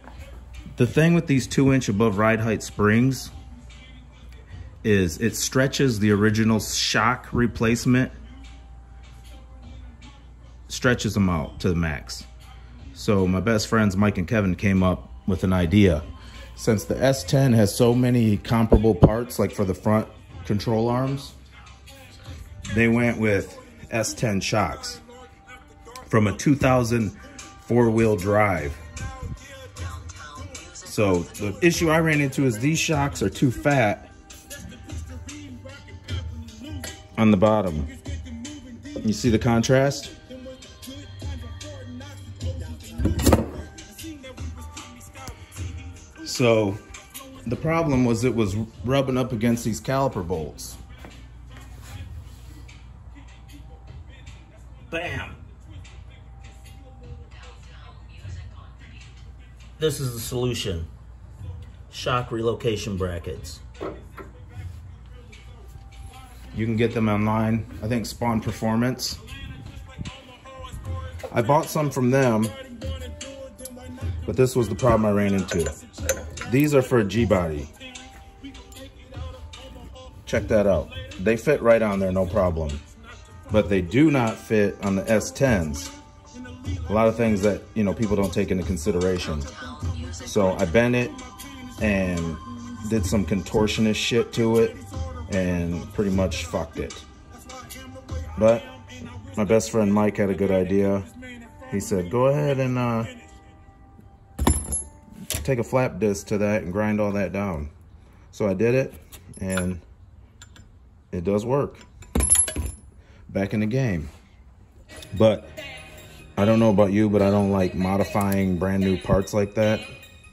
the thing with these two inch above ride height springs is it stretches the original shock replacement, stretches them out to the max. So my best friends, Mike and Kevin, came up with an idea. Since the S10 has so many comparable parts, like for the front control arms, they went with S10 shocks from a 2000 four-wheel drive. So the issue I ran into is these shocks are too fat on the bottom. You see the contrast? So the problem was it was rubbing up against these caliper bolts. Bam! This is the solution. Shock relocation brackets. You can get them online. I think Spohn Performance. I bought some from them, but this was the problem I ran into. These are for a G-body. Check that out. They fit right on there, no problem. But they do not fit on the S10s. A lot of things that, you know, people don't take into consideration. So I bent it and did some contortionist shit to it and pretty much fucked it. But my best friend Mike had a good idea. He said, go ahead and uh, take a flap disc to that and grind all that down. So I did it and it does work. Back in the game. But I don't know about you, but I don't like modifying brand new parts like that.